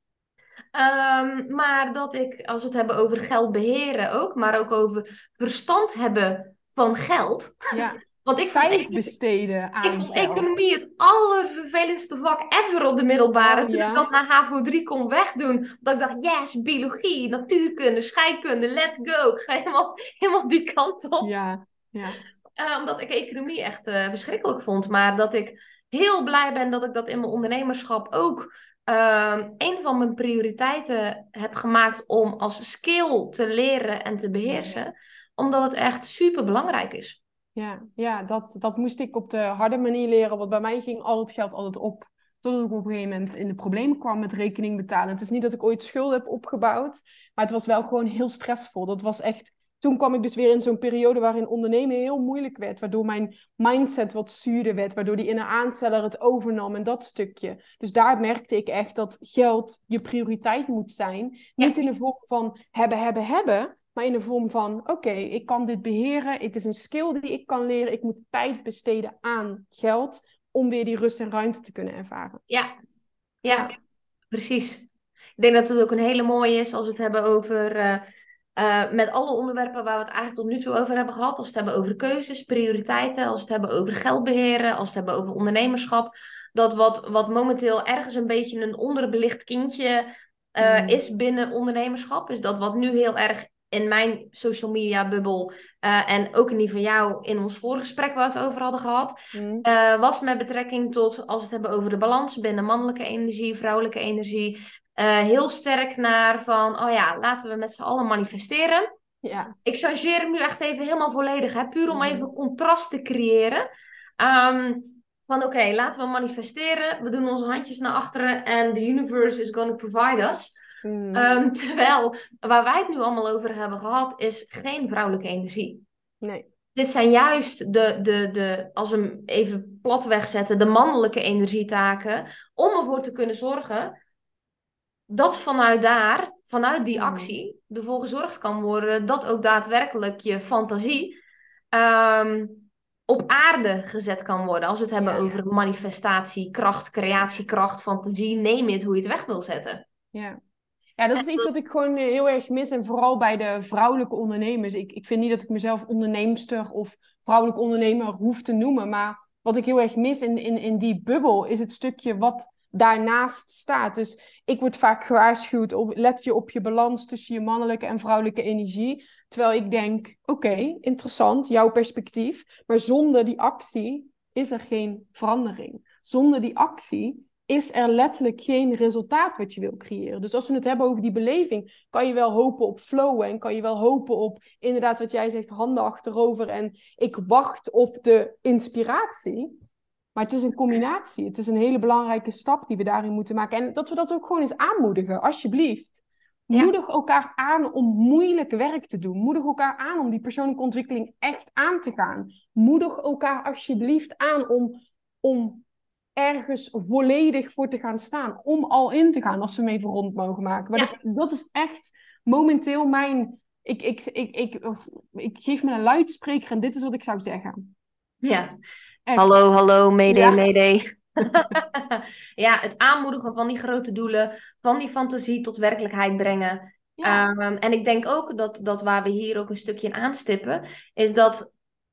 Um, maar dat ik, als we het hebben over geld beheren ook, maar ook over verstand hebben van geld. Ja. Want ik Tijd vond, besteden aan Ik vond economie het allervervelendste vak ever op de middelbare. Oh, toen ik dat naar HAVO 3 kon wegdoen. Dat ik dacht, yes, biologie, natuurkunde, scheikunde, let's go. Ik ga helemaal, helemaal die kant op. Ja, ja. Uh, omdat ik economie echt uh, verschrikkelijk vond. Maar dat ik heel blij ben dat ik dat in mijn ondernemerschap ook uh, een van mijn prioriteiten heb gemaakt om als skill te leren en te beheersen. Omdat het echt super belangrijk is. Ja, ja dat, dat moest ik op de harde manier leren. Want bij mij ging al het geld altijd op. Totdat ik op een gegeven moment in de problemen kwam met rekening betalen. Het is niet dat ik ooit schulden heb opgebouwd. Maar het was wel gewoon heel stressvol. Dat was echt toen kwam ik dus weer in zo'n periode waarin ondernemen heel moeilijk werd. Waardoor mijn mindset wat zuurder werd. Waardoor die inner aansteller het overnam en dat stukje. Dus daar merkte ik echt dat geld je prioriteit moet zijn. Niet in de vorm van hebben, hebben, hebben. Maar in de vorm van, oké, ik kan dit beheren. Het is een skill die ik kan leren. Ik moet tijd besteden aan geld. Om weer die rust en ruimte te kunnen ervaren. Ja, ja, precies. Ik denk dat het ook een hele mooie is als we het hebben over... Uh uh, met alle onderwerpen waar we het eigenlijk tot nu toe over hebben gehad. Als we het hebben over keuzes, prioriteiten, als we het hebben over geldbeheren, als we het hebben over ondernemerschap. Dat wat, wat momenteel ergens een beetje een onderbelicht kindje uh, is binnen ondernemerschap. Is dat wat nu heel erg in mijn social media bubbel uh, en ook in die van jou in ons vorige gesprek waar we het over hadden gehad, mm. was met betrekking tot als we het hebben over de balans binnen mannelijke energie, vrouwelijke energie, uh, heel sterk naar van, oh ja, laten we met z'n allen manifesteren. Ja. Ik changeer hem nu echt even helemaal volledig, hè? puur om even contrast te creëren. Um, van oké, laten we manifesteren. We doen onze handjes naar achteren en the universe is going to provide us. Mm. Um, terwijl waar wij het nu allemaal over hebben gehad, is geen vrouwelijke energie. Nee. Dit zijn juist de, de, de, als we hem even plat wegzetten, de mannelijke energietaken. Om ervoor te kunnen zorgen dat vanuit daar, vanuit die hmm. actie, ervoor gezorgd kan worden dat ook daadwerkelijk je fantasie um, op aarde gezet kan worden. Als we het hebben over manifestatie, kracht, creatiekracht, fantasie, neem het hoe je het weg wil zetten. Ja. Ja, dat is iets wat ik gewoon heel erg mis. En vooral bij de vrouwelijke ondernemers. Ik, ik vind niet dat ik mezelf onderneemster of vrouwelijk ondernemer hoef te noemen. Maar wat ik heel erg mis in, in, in die bubbel is het stukje wat daarnaast staat. Dus ik word vaak gewaarschuwd, op, let je op je balans tussen je mannelijke en vrouwelijke energie. Terwijl ik denk, oké, interessant, jouw perspectief. Maar zonder die actie is er geen verandering. Zonder die actie is er letterlijk geen resultaat wat je wil creëren. Dus als we het hebben over die beleving, kan je wel hopen op flow en kan je wel hopen op inderdaad wat jij zegt, handen achterover en ik wacht op de inspiratie. Maar het is een combinatie. Het is een hele belangrijke stap die we daarin moeten maken. En dat we dat ook gewoon eens aanmoedigen, alsjeblieft. Moedig elkaar aan om moeilijk werk te doen. Moedig elkaar aan om die persoonlijke ontwikkeling echt aan te gaan. Moedig elkaar alsjeblieft aan om, om ergens volledig voor te gaan staan. Om al in te gaan als we hem even rond mogen maken. Maar dat, dat is echt momenteel mijn. Ik, ik, ik, ik, ik geef me een luidspreker en dit is wat ik zou zeggen. Ja. Hallo, hallo, mede, ja. mede. ja, het aanmoedigen van die grote doelen, van die fantasie tot werkelijkheid brengen. Ehm, en ik denk ook dat, dat waar we hier ook een stukje in aanstippen, is dat